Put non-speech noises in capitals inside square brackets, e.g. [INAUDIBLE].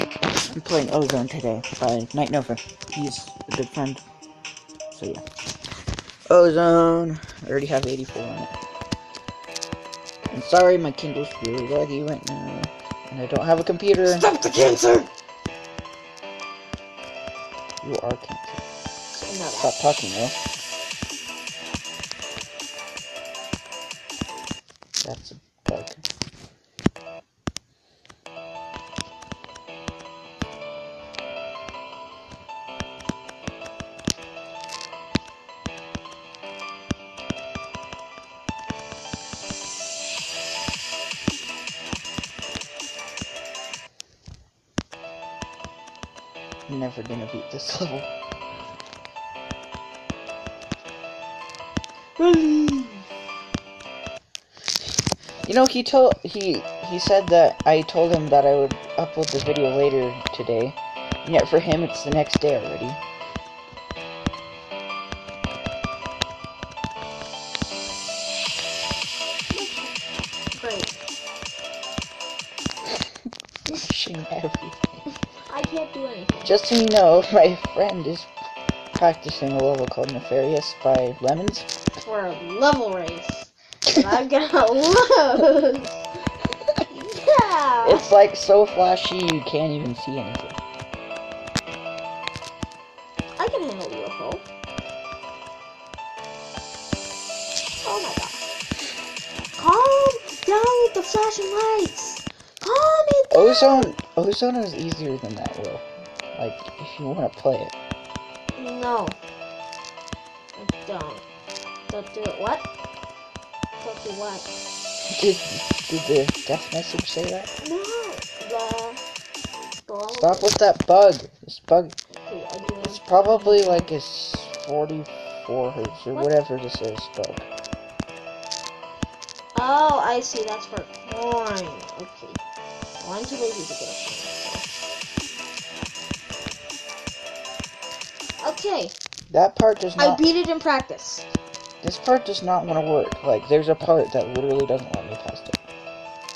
I'm playing Ozone today by Nightnova. He's a good friend. So yeah. Ozone. I already have 84 on it. I'm sorry, my Kindle's really laggy right now. And I don't have a computer. Stop the cancer! You are cancer. I know that. Stop talking, though. That's a never gonna beat this level. You know, he told he he said that I told him that I would upload the video later today, and yet for him it's the next day already. Do anything. Just so you know, [LAUGHS] my friend is practicing a level called Nefarious by Lemons. For a level race. I'm gonna [LAUGHS] lose. Yeah. It's like so flashy you can't even see anything. I can handle UFO. Oh my god. Calm down with the flashing lights. Calm it down. Ozone Ozone is easier than that, Will. Like if you want to play it. No. I don't. Don't do it. What? Don't do what? Did did the death message say that? No. The. the Stop with that bug. This bug Okay, It's probably like a s- 44 hertz or What? whatever this is, bug. Oh, I see. That's for coin. Okay. Well, I'm to get a coin. Okay, That part does I beat it in practice. this part does not want to work. Like, there's a part that literally doesn't let me past it.